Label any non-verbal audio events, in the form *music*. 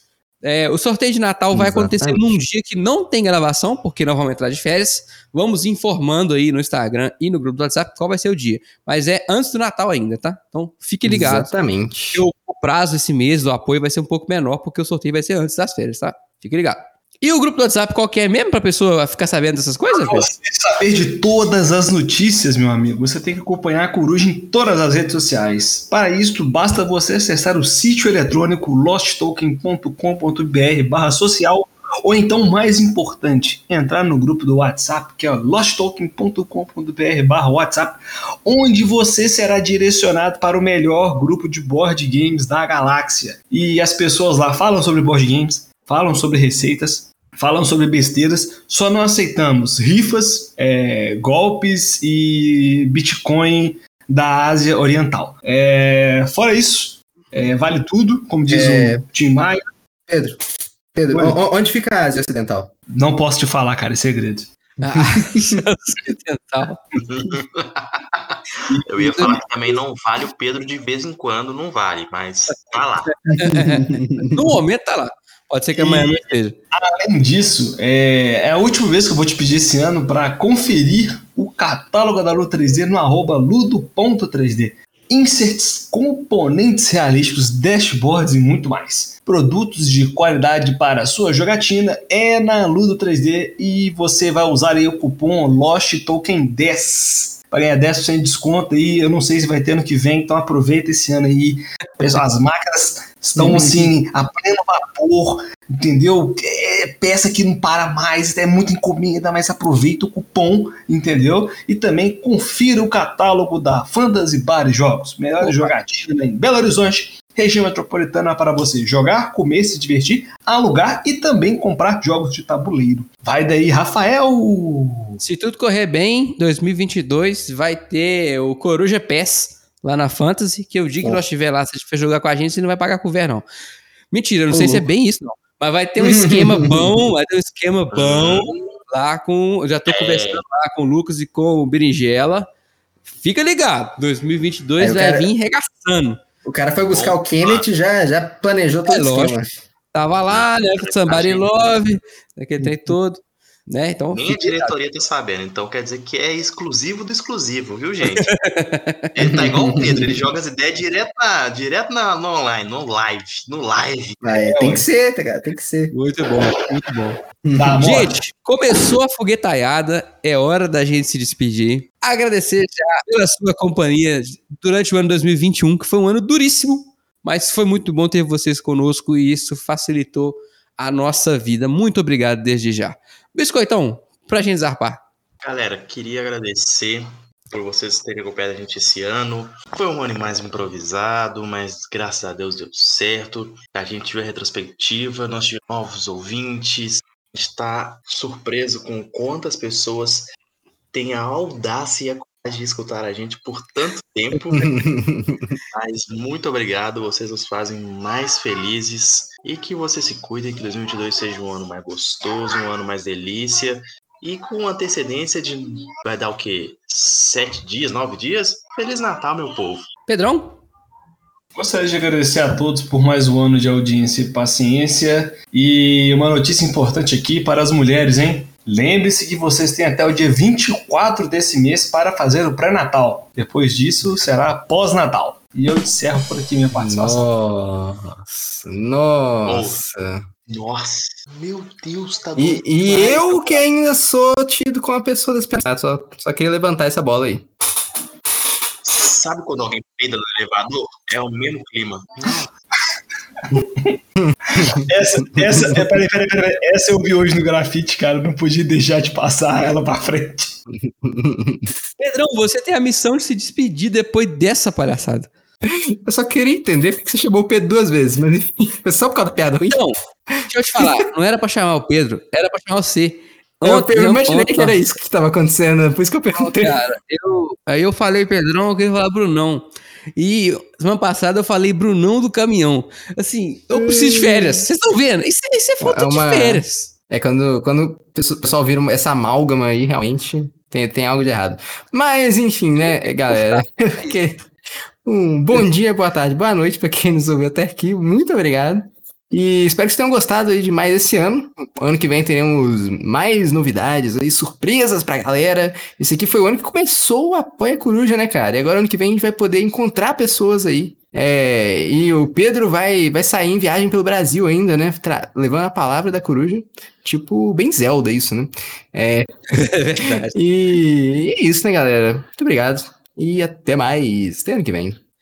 É, o sorteio de Natal vai acontecer num dia que não tem gravação, porque nós vamos entrar de férias. Vamos informando aí no Instagram e no grupo do WhatsApp qual vai ser o dia. Mas é antes do Natal ainda, tá? Então fique ligado. Exatamente. O, o prazo esse mês do apoio vai ser um pouco menor, porque o sorteio vai ser antes das férias, tá? Fique ligado. E o grupo do WhatsApp qual que é mesmo pra pessoa ficar sabendo dessas coisas? Pra você saber de todas as notícias, meu amigo, você tem que acompanhar a Coruja em todas as redes sociais. Para isso, basta você acessar o sítio eletrônico losttoken.com.br barra social ou então, mais importante, entrar no grupo do WhatsApp, que é losttoken.com.br barra WhatsApp, onde você será direcionado para o melhor grupo de board games da galáxia. E as pessoas lá falam sobre board games, falam sobre receitas, falam sobre besteiras, só não aceitamos rifas, é, golpes e Bitcoin da Ásia Oriental. É, fora isso, é, vale tudo, como diz é, o Tim Maia. Pedro, Pedro onde fica a Ásia Ocidental? Não posso te falar, cara, é segredo. *laughs* Ocidental. Eu ia falar que também não vale o Pedro de vez em quando, não vale, mas tá lá. *laughs* no momento tá lá. Pode ser que amanhã não esteja. Além disso, é, é, a última vez que eu vou te pedir esse ano para conferir o catálogo da Ludo 3D no arroba ludo.3D. Inserts, componentes realísticos, dashboards e muito mais. Produtos de qualidade para a sua jogatina é na Ludo 3D e você vai usar aí o cupom LOST Token 10 para ganhar 10% de desconto aí. Eu não sei se vai ter ano que vem, então aproveita esse ano aí. As máquinas estão assim, a pleno vapor, entendeu? É peça que não para mais, é muita encomenda, mas aproveita o cupom, entendeu? E também confira o catálogo da Fantasy Bar e Jogos. Melhor jogatina em Belo Horizonte região metropolitana para você jogar, comer, se divertir, alugar e também comprar jogos de tabuleiro. Vai daí, Rafael! Se tudo correr bem, 2022 vai ter o Coruja PES lá na Fantasy, que eu digo que nós estiver lá, se for jogar com a gente, você não vai pagar couvert, não. Mentira, eu não sei se é bem isso, não. Mas vai ter um esquema *laughs* bom, vai ter um esquema bom lá com. Eu já tô conversando lá com o Lucas e com o Berinjela. Fica ligado, 2022 vai vir regaçando. O cara foi buscar Opa. o Kenneth e já, já planejou todo é, o esquema. Tava lá, né, Somebody Love, aquele trem todo. Né? Então, Nem a diretoria tá sabendo, então quer dizer que é exclusivo do exclusivo, viu, gente? ele tá igual o Pedro, ele joga as ideias direto, na, direto na, no online, no live, no live. Ah, é, tem que ser, tá, cara, tem que ser. Muito bom, muito bom. Tá, gente, começou a foguetaiada, é hora da gente se despedir. Agradecer já pela sua companhia durante o ano 2021, que foi um ano duríssimo, mas foi muito bom ter vocês conosco e isso facilitou a nossa vida. Muito obrigado desde já. Biscoitão, pra gente zarpar. Galera, queria agradecer por vocês terem acompanhado a gente esse ano. Foi um ano mais improvisado, mas graças a Deus deu certo. A gente viu a retrospectiva, nós tivemos novos ouvintes. A gente está surpreso com quantas pessoas têm a audácia e a de escutar a gente por tanto tempo. *laughs* mas muito obrigado, vocês nos fazem mais felizes. E que você se cuide, que 2022 seja um ano mais gostoso, um ano mais delícia. E com antecedência de. Vai dar o quê? Sete dias, nove dias? Feliz Natal, meu povo. Pedrão? Gostaria de agradecer a todos por mais um ano de audiência e paciência. E uma notícia importante aqui para as mulheres, hein? Lembre-se que vocês têm até o dia 24 desse mês para fazer o pré-natal. Depois disso, será pós-natal. E eu encerro por aqui minha participação. Nossa, nossa. Nossa, meu Deus, tá E, e eu que ainda sou tido como a pessoa despensada, só, só queria levantar essa bola aí. Sabe quando alguém peida no elevador? É o mesmo clima. Essa, essa, é, peraí, peraí, peraí, essa eu vi hoje no grafite, cara. Não podia deixar de passar ela pra frente. Pedrão, você tem a missão de se despedir depois dessa palhaçada. Eu só queria entender porque você chamou o Pedro duas vezes, mas enfim, foi só por causa da piada ruim. Então, deixa eu te falar, não era pra chamar o Pedro, era pra chamar você. Ontem, eu, eu imaginei ontem, que era isso que estava acontecendo, por isso que eu perguntei. Cara, eu, aí eu falei Pedrão, eu queria falar Brunão. E semana passada eu falei Brunão do caminhão. Assim, eu preciso de férias. Vocês estão vendo? Isso, isso é falta é uma... de férias. É quando, quando o pessoal vira essa amálgama aí, realmente tem, tem algo de errado. Mas, enfim, né, galera? *laughs* *laughs* Um bom dia, boa tarde, boa noite para quem nos ouviu até aqui. Muito obrigado. E espero que vocês tenham gostado aí de mais esse ano. Ano que vem teremos mais novidades aí, surpresas pra galera. Esse aqui foi o ano que começou o Apoia Coruja, né, cara? E agora ano que vem a gente vai poder encontrar pessoas aí. É, e o Pedro vai, vai sair em viagem pelo Brasil ainda, né? levando a palavra da coruja. Tipo, bem Zelda isso, né? É, *laughs* é verdade. E, e é isso, né, galera? Muito obrigado. E até mais. Até ano que vem.